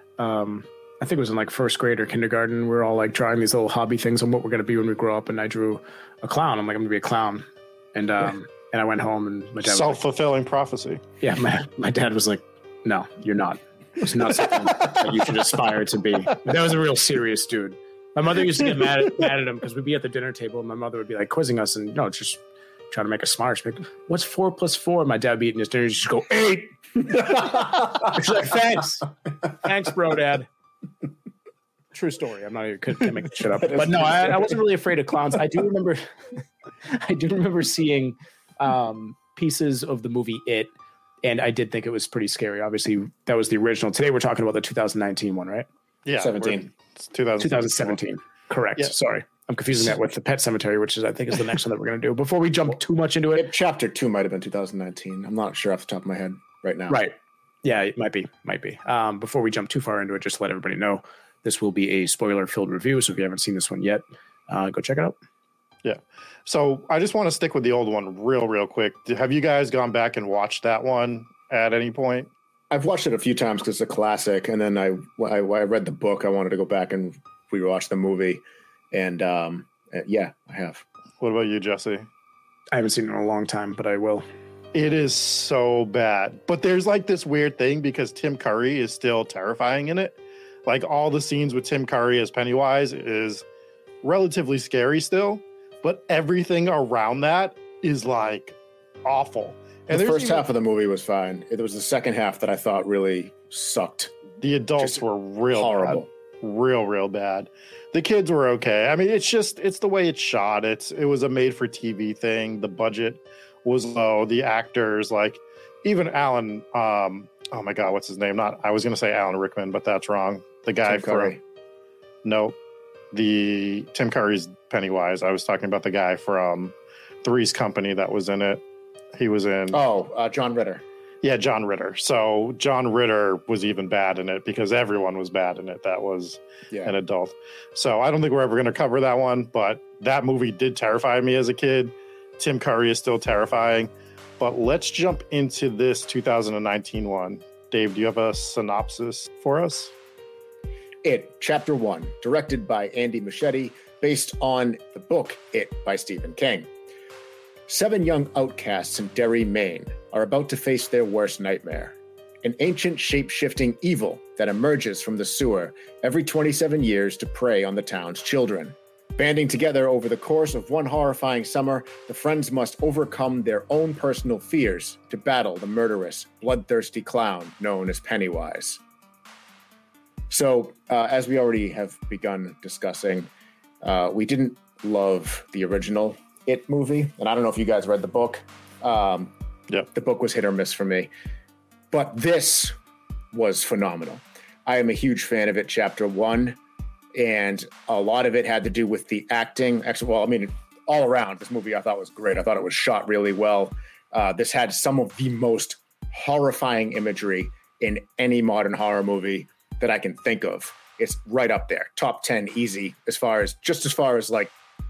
um, I think it was in like first grade or kindergarten. We we're all like drawing these little hobby things on what we're going to be when we grow up. And I drew a clown. I'm like, I'm going to be a clown. And, um, and I went home and my dad self fulfilling like, prophecy. Yeah. My, my dad was like, no, you're not. It's not something that you should aspire to be. That was a real serious dude. My mother used to get mad at, mad at him because we'd be at the dinner table and my mother would be like quizzing us and, you know, just trying to make us smart. She'd like, what's four plus four? My dad would be eating his dinner. He'd just go, eight. She's like, thanks. Thanks, bro, dad. True story. I'm not even couldn't make shit up. But no, I, I, wasn't really afraid of clowns. I do remember, I do remember seeing um, pieces of the movie It, and I did think it was pretty scary. Obviously, that was the original. Today we're talking about the 2019 one, right? Yeah, 17. 2017. Correct. Yeah. Sorry. I'm confusing that with the Pet Sematary, which is I think is the next one that we're going to do. Before we jump too much into it, chapter two might have been 2019. I'm not sure off the top of my head right now. Right. Yeah, it might be, might be. Um, before we jump too far into it, just to let everybody know, this will be a spoiler filled review. So if you haven't seen this one yet, uh, go check it out. Yeah. So I just want to stick with the old one real, real quick. Have you guys gone back and watched that one at any point? I've watched it a few times because it's a classic. And then I, I, I, read the book. I wanted to go back and rewatch the movie. And um, yeah, I have. What about you, Jesse? I haven't seen it in a long time, but I will. It is so bad. But there's like this weird thing because Tim Curry is still terrifying in it like all the scenes with Tim Curry as Pennywise is relatively scary still, but everything around that is like awful. And the first even, half of the movie was fine. It was the second half that I thought really sucked. The adults just were real horrible. Bad. Real, real bad. The kids were okay. I mean, it's just it's the way it's shot. It's it was a made for TV thing. The budget was low. The actors, like even Alan um oh my god, what's his name? Not I was gonna say Alan Rickman, but that's wrong. The guy Tim Curry. from no, the Tim Curry's Pennywise. I was talking about the guy from Three's Company that was in it. He was in. Oh, uh, John Ritter. Yeah, John Ritter. So John Ritter was even bad in it because everyone was bad in it. That was yeah. an adult. So I don't think we're ever going to cover that one, but that movie did terrify me as a kid. Tim Curry is still terrifying. But let's jump into this 2019 one. Dave, do you have a synopsis for us? It, Chapter 1, directed by Andy Muschietti, based on the book It by Stephen King. Seven young outcasts in Derry, Maine, are about to face their worst nightmare an ancient shape shifting evil that emerges from the sewer every 27 years to prey on the town's children. Banding together over the course of one horrifying summer, the friends must overcome their own personal fears to battle the murderous, bloodthirsty clown known as Pennywise. So, uh, as we already have begun discussing, uh, we didn't love the original It movie, and I don't know if you guys read the book. Um. The book was hit or miss for me, but this was phenomenal. I am a huge fan of it. Chapter one, and a lot of it had to do with the acting. Actually, well, I mean, all around, this movie I thought was great. I thought it was shot really well. Uh, this had some of the most horrifying imagery in any modern horror movie that I can think of. It's right up there, top 10 easy as far as just as far as like